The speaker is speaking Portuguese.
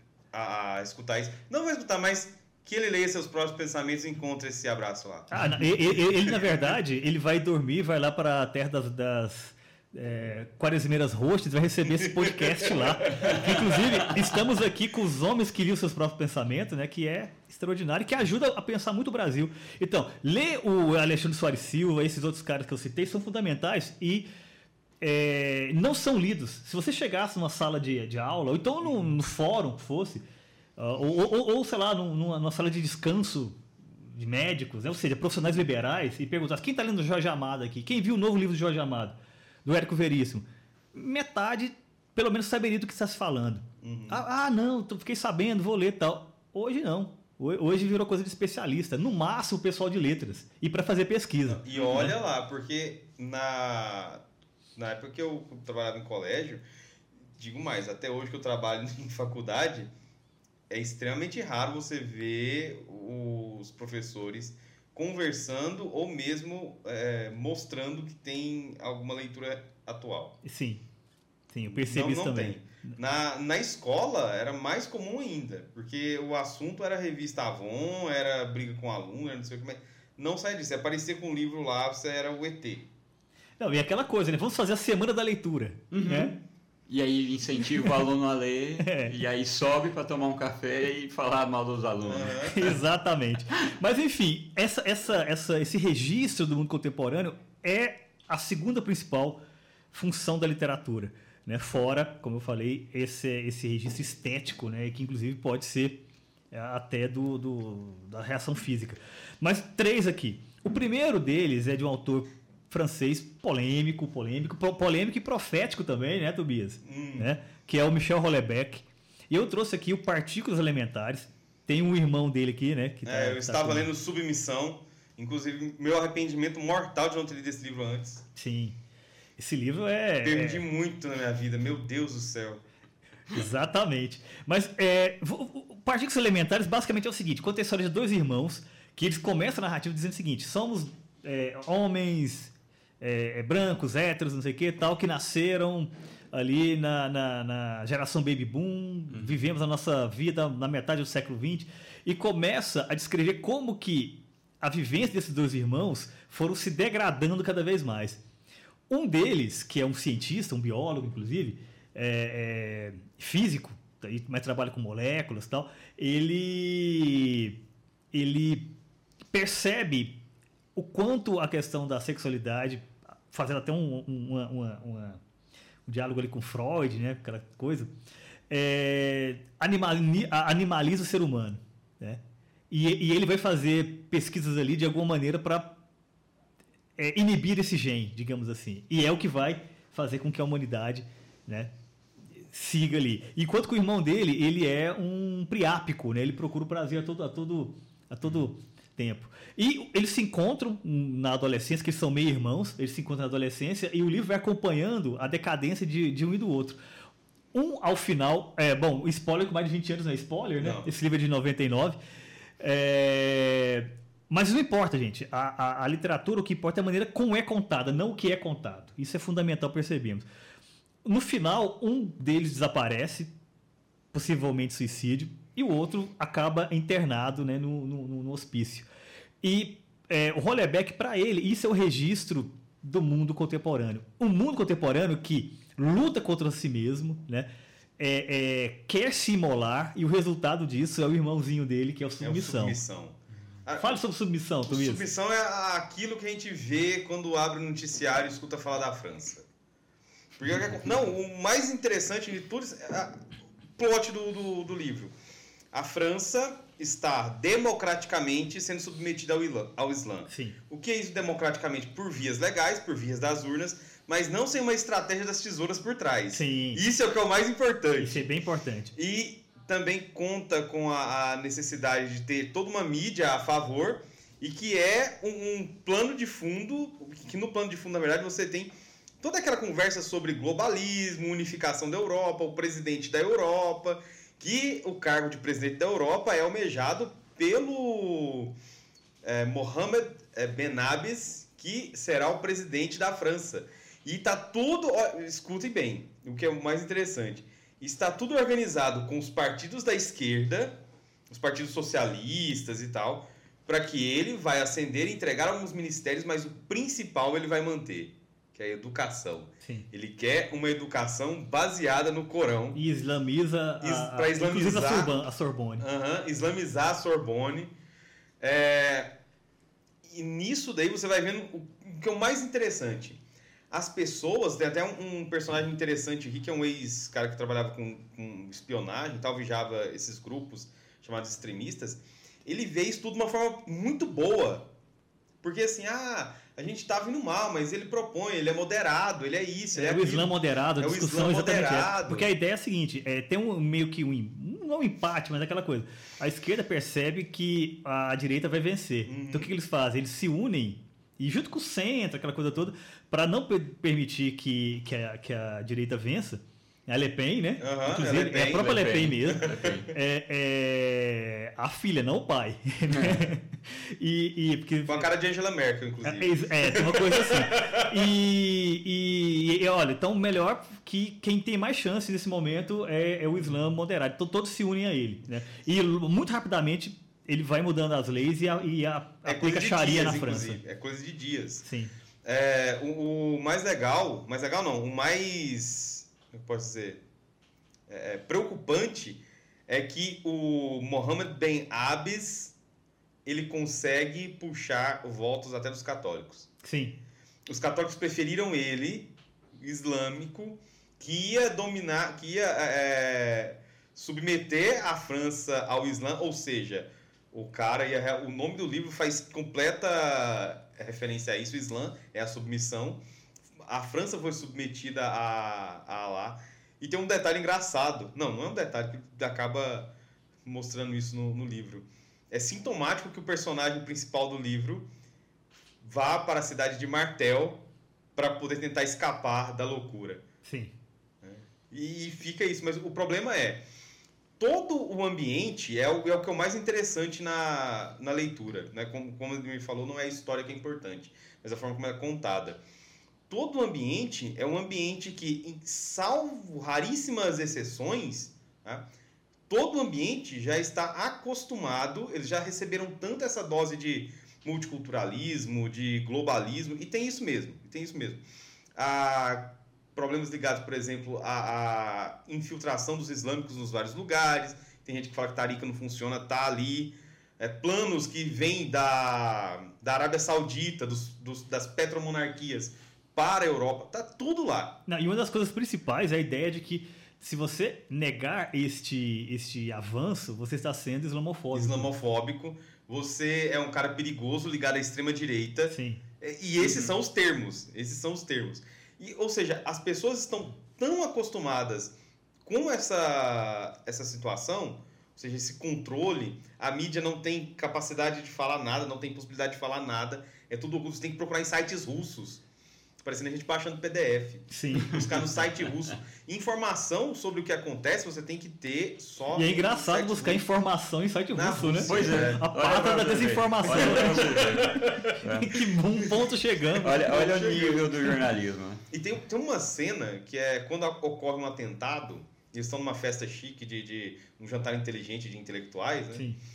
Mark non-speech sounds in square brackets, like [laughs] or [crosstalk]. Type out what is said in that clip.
a, escutar isso, não vai escutar, mas que ele leia seus próprios pensamentos e encontre esse abraço lá. Ah, ele, ele, na verdade, ele vai dormir, vai lá para a terra das, das é, Quaresimeiras Roxas, vai receber esse podcast lá. Inclusive, estamos aqui com os homens que liam seus próprios pensamentos, né? Que é extraordinário, que ajuda a pensar muito o Brasil. Então, ler o Alexandre Soares Silva, esses outros caras que eu citei, são fundamentais e é, não são lidos. Se você chegasse numa sala de, de aula, ou então no, no fórum que fosse, ah, ou, ou, ou, sei lá, num- numa, numa sala de descanso de médicos, né? ou seja, profissionais liberais, e perguntasse quem está lendo Jorge Amado aqui? Quem viu o novo livro de Jorge Amado? Do Érico Veríssimo? Metade, pelo menos, saberia do que está se falando. Ah, ah, não, fiquei sabendo, vou ler e tal. Hoje não. Ho- Hoje virou coisa de especialista. No máximo, o pessoal de letras. E para fazer pesquisa. E olha lá, porque na, na época que eu trabalhava em colégio, digo mais, até hoje que eu trabalho [laughs] em faculdade, é extremamente raro você ver os professores conversando ou mesmo é, mostrando que tem alguma leitura atual. Sim. Sim, eu percebi não, isso não também. tem. Na, na escola era mais comum ainda, porque o assunto era revista Avon, era briga com aluno, era não sei o que, mas não sai disso. Você aparecia com um livro lá, você era o ET. Não, e aquela coisa, né? Vamos fazer a semana da leitura. Né? E aí incentiva o aluno a ler, [laughs] É. e aí sobe para tomar um café e falar mal dos alunos. [laughs] Exatamente. Mas enfim, essa, essa, essa, esse registro do mundo contemporâneo é a segunda principal função da literatura. Né? Fora, como eu falei, esse, esse registro estético, né? que inclusive pode ser é, até do, do- da reação física. Mas três aqui. O primeiro deles é de um autor francês polêmico, polêmico, polêmico e profético também, né, Tobias? Né? Que é o Michel Houellebecq. E eu trouxe aqui o Partículas Elementares. Tem um irmão dele aqui, né? Que tá- É, eu tá estava lendo Submissão, inclusive meu arrependimento mortal de não ter lido esse livro antes. Sim. Esse livro é. Perdi é- muito na minha vida, meu Deus do céu. Exatamente. Mas é, Partículas Elementares basicamente é o seguinte: conta a história de dois irmãos que eles começam a narrativa dizendo o seguinte: somos é, homens é, é, brancos, héteros, não sei o que, tal, que nasceram ali na, na, na geração baby boom, vivemos a nossa vida na metade do século XX e começa a descrever como que a vivência desses dois irmãos foram se degradando cada vez mais. Um deles, que é um cientista, um biólogo, inclusive, é, é, físico, tá mas trabalha com moléculas e tal, ele, ele percebe o quanto a questão da sexualidade, fazendo até um, um- uma- uma- uma- um diálogo ali com Freud, né, aquela coisa, é, animaliza o ser humano. Né? E, e ele vai fazer pesquisas ali de alguma maneira para é, inibir esse gene, digamos assim. E é o que vai fazer com que a humanidade né, siga ali. Enquanto que o irmão dele, ele é um priápico, né? Ele procura o prazer a todo, a todo, a todo tempo. E eles se encontram na adolescência, que eles são meio irmãos, eles se encontram na adolescência, e o livro vai acompanhando a decadência de, de um e do outro. Um, ao final, é, bom, spoiler com mais de 20 anos não é spoiler, né? Não. Esse livro é de 99. É, mas não importa, gente. A, a, a literatura, o que importa é a maneira como é contada, não o que é contado. Isso é fundamental, percebemos. No final, um deles desaparece, possivelmente suicídio, e o outro acaba internado né, no, no, no hospício. E é, o Hollebeck, para ele, isso é o registro do mundo contemporâneo. Um mundo contemporâneo que luta contra si mesmo, né? É, é, quer se imolar, e o resultado disso é o irmãozinho dele, que é o É o submissão. submissão. A- Fale sobre submissão, Tobias. Submissão é aquilo que a gente vê quando abre o noticiário e escuta falar da França. Porque, que acon- não, o mais interessante de tudo é o plot do, do, do livro. A França está democraticamente sendo submetida ao Islã. Ao Islã. Sim. O que é isso democraticamente? Por vias legais, por vias das urnas, mas não sem uma estratégia das tesouras por trás. Sim. Isso é o que é o mais importante. Isso é bem importante. E também conta com a, a necessidade de ter toda uma mídia a favor e que é um, um plano de fundo, que no plano de fundo, na verdade, você tem toda aquela conversa sobre globalismo, unificação da Europa, o presidente da Europa, que o cargo de presidente da Europa é almejado pelo é, Mohamed é, Benabes, que será o presidente da França. E tá tudo, escutem bem, o que é o mais interessante. Está tudo organizado com os partidos da esquerda, os partidos socialistas e tal, para que ele vai ascender e entregar alguns ministérios, mas o principal ele vai manter, que é a educação. Sim. Ele quer uma educação baseada no Corão. E islamiza, Is- a, a, pra inclusive islamizar- a Sorban- a Sorbonne. Aham, islamizar a Sorbonne. É, e nisso daí você vai vendo o que é o mais interessante. As pessoas, tem até um, um personagem interessante aqui, que é um ex-cara que trabalhava com, com espionagem tal, vigiava esses grupos chamados extremistas. Ele vê isso tudo de uma forma muito boa. Porque assim, ah, a gente tá vindo mal, mas ele propõe, ele é moderado, ele é isso, ele é, É o. Islã moderado, a É o discussão Islã exatamente essa. moderado. Porque a ideia é a seguinte, é, tem um meio que um, não um empate, mas aquela coisa. A esquerda percebe que a direita vai vencer. Uhum. Então o que, que eles fazem? Eles se unem e junto com o centro, aquela coisa toda, para não per- permitir que, que, a, que a direita vença. A Le Pen, né? Aham, Inclusive, a Le é a Pen, própria Le Le Pen, Pen. mesmo. [laughs] É, é a filha, não o pai. né? [laughs] E, e porque Com a cara de Angela Merkel, inclusive. é, é, tem uma coisa assim. E, e- e, olha, então melhor que quem tem mais chance nesse momento é, é o Islã moderado. Então todos se unem a ele. Né? E muito rapidamente ele vai mudando as leis e, a, e a, É aplica Sharia dias, na França. inclusive. É coisa de dias. Sim. É, o, o mais legal, mais legal não, o mais, eu posso dizer, é, preocupante é que o Mohammed Ben Abis, ele consegue puxar votos até dos católicos. Sim. Os católicos preferiram ele, islâmico, que ia dominar, que ia é, submeter a França ao Islã, ou seja, o cara ia, o nome do livro faz completa referência a isso, o Islã é a submissão. A França foi submetida a, a Alá. E tem um detalhe engraçado. Não, não é um detalhe que acaba mostrando isso no, no livro. É sintomático que o personagem principal do livro vá para a cidade de Martel para poder tentar escapar da loucura. Sim. E fica isso, mas o problema é todo o ambiente é o, é o que é o mais interessante na, na leitura. Né? Como, como ele me falou, não é a história que é importante, mas a forma como é contada. Todo o ambiente é um ambiente que, em- salvo raríssimas exceções, né? todo o ambiente já está acostumado, eles já receberam tanto essa dose de multiculturalismo, de globalismo, e tem isso mesmo, tem isso mesmo. A problemas ligados, por exemplo, à, à infiltração dos islâmicos nos vários lugares. Tem gente que fala que Tarica não funciona, tá ali. É, planos que vêm da, da Arábia Saudita, dos, dos- das petromonarquias para a Europa, tá tudo lá. Não, e uma das coisas principais é a ideia de que se você negar este, este avanço, você está sendo islamofóbico. Islamofóbico, você é um cara perigoso ligado à extrema direita. Sim. E esses são os termos. Esses são os termos. E, ou seja, as pessoas estão tão acostumadas com essa, essa situação, ou seja, esse controle, a mídia não tem capacidade de falar nada, não tem possibilidade de falar nada. É tudo você tem que procurar em sites russos. Parecendo a gente baixando PDF. Sim. [laughs] Buscar no site russo. Informação sobre o que acontece você tem que ter só. E é engraçado buscar russo. informação em site Na russo, né? Pois é. A pata da desinformação. Olha ver. [laughs] que bom ponto chegando. Olha, olha o nível do jornalismo. né? E tem, tem uma cena que é quando ocorre um atentado, eles estão numa festa chique de, de um jantar inteligente de intelectuais, né? Sim.